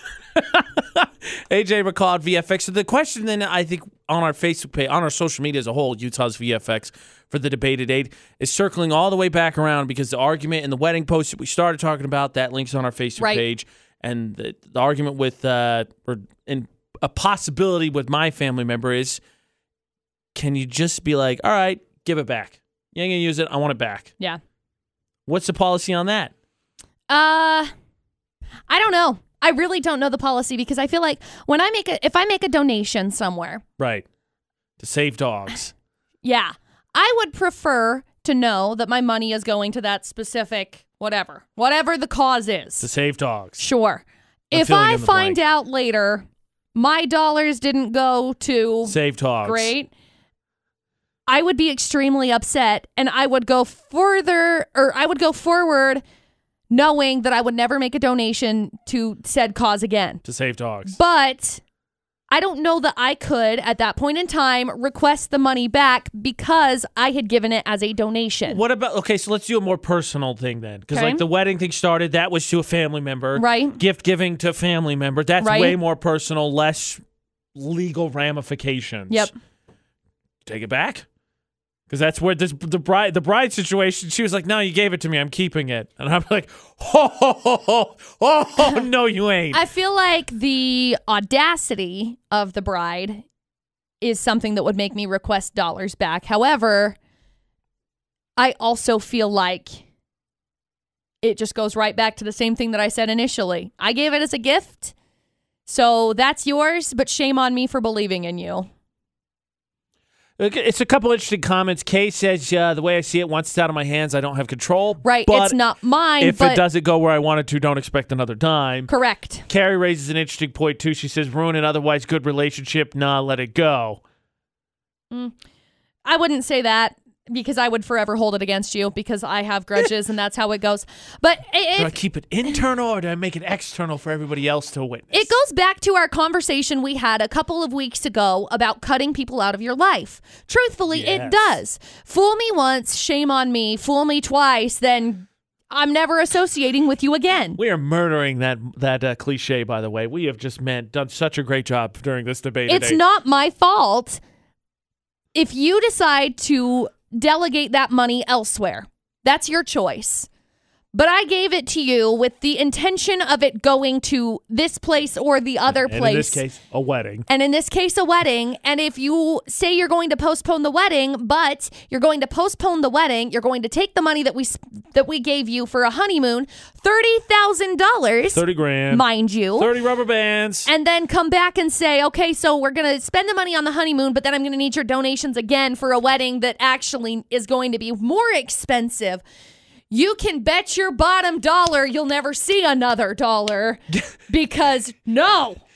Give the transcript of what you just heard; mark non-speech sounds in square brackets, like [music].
AJ McCall at VFX. So the question then I think on our Facebook page, on our social media as a whole, Utah's VFX for the debated aid is circling all the way back around because the argument in the wedding post that we started talking about that links on our Facebook Right. page, and the, the argument with uh or and a possibility with my family member is, can you just be like, all right, give it back? You ain't gonna use it. I want it back. Yeah. What's the policy on that? Uh, I don't know. I really don't know the policy because I feel like when I make a if I make a donation somewhere, Right. To save [laughs] dogs. yeah, I would prefer to know that my money is going to that specific whatever, whatever the cause to is. save dogs. Sure. I'm if filling I in the find blank. out later my dollars didn't go to Save dogs. great. I would be extremely upset and I would go further or I would go forward knowing that I would never make a donation to said cause again. To save dogs. But I don't know that I could at that point in time request the money back because I had given it as a donation. What about okay? So let's do a more personal thing then, because Okay. like the wedding thing started, that was to a family member, Right. Gift giving to a family member. That's Right. way more personal, less legal ramifications. Yep. Take it back, because that's where this the bride the bride situation. She was like, "No, you gave it to me. I'm keeping it," and I'm like, [laughs] "Oh, ho, ho, ho, oh, ho, no, you ain't." I feel like the audacity of the bride is something that would make me request dollars back. However, I also feel like it just goes right back to the same thing that I said initially. I gave it as a gift. So that's yours, but shame on me for believing in you. Okay, It's a couple interesting comments. Kay says, uh, "The way I see it, once it's out of my hands, I don't have control." Right. But it's not mine, if but it doesn't go where I want it to, don't expect another dime. correct. Carrie raises an interesting point too. She says, "Ruin an otherwise good relationship. Nah, let it go." I wouldn't say that because I would forever hold it against you because I have grudges and that's how it goes. But i- Do if I keep it internal or do I make it external for everybody else to witness? It goes back to our conversation we had a couple of weeks ago about cutting people out of your life. Truthfully, Yes. it does. Fool me once, shame on me. Fool me twice, then I'm never associating with you again. we are murdering that that uh, cliche, by the way. We have just man done such a great job during this debate. It's today. not my fault if you decide to delegate that money elsewhere. That's your choice. But I gave it to you with the intention of it going to this place or the other And place. in this case, a wedding. and in this case a wedding and if you say you're going to postpone the wedding but you're going to postpone the wedding you're going to take the money that we s- that we gave you for a honeymoon $30,000 Thirty grand, mind you thirty rubber bands. and then come back and say okay so we're going to spend the money on the honeymoon but then I'm going to need your donations again for a wedding that actually is going to be more expensive you can bet your bottom dollar you'll never see [laughs] another dollar because no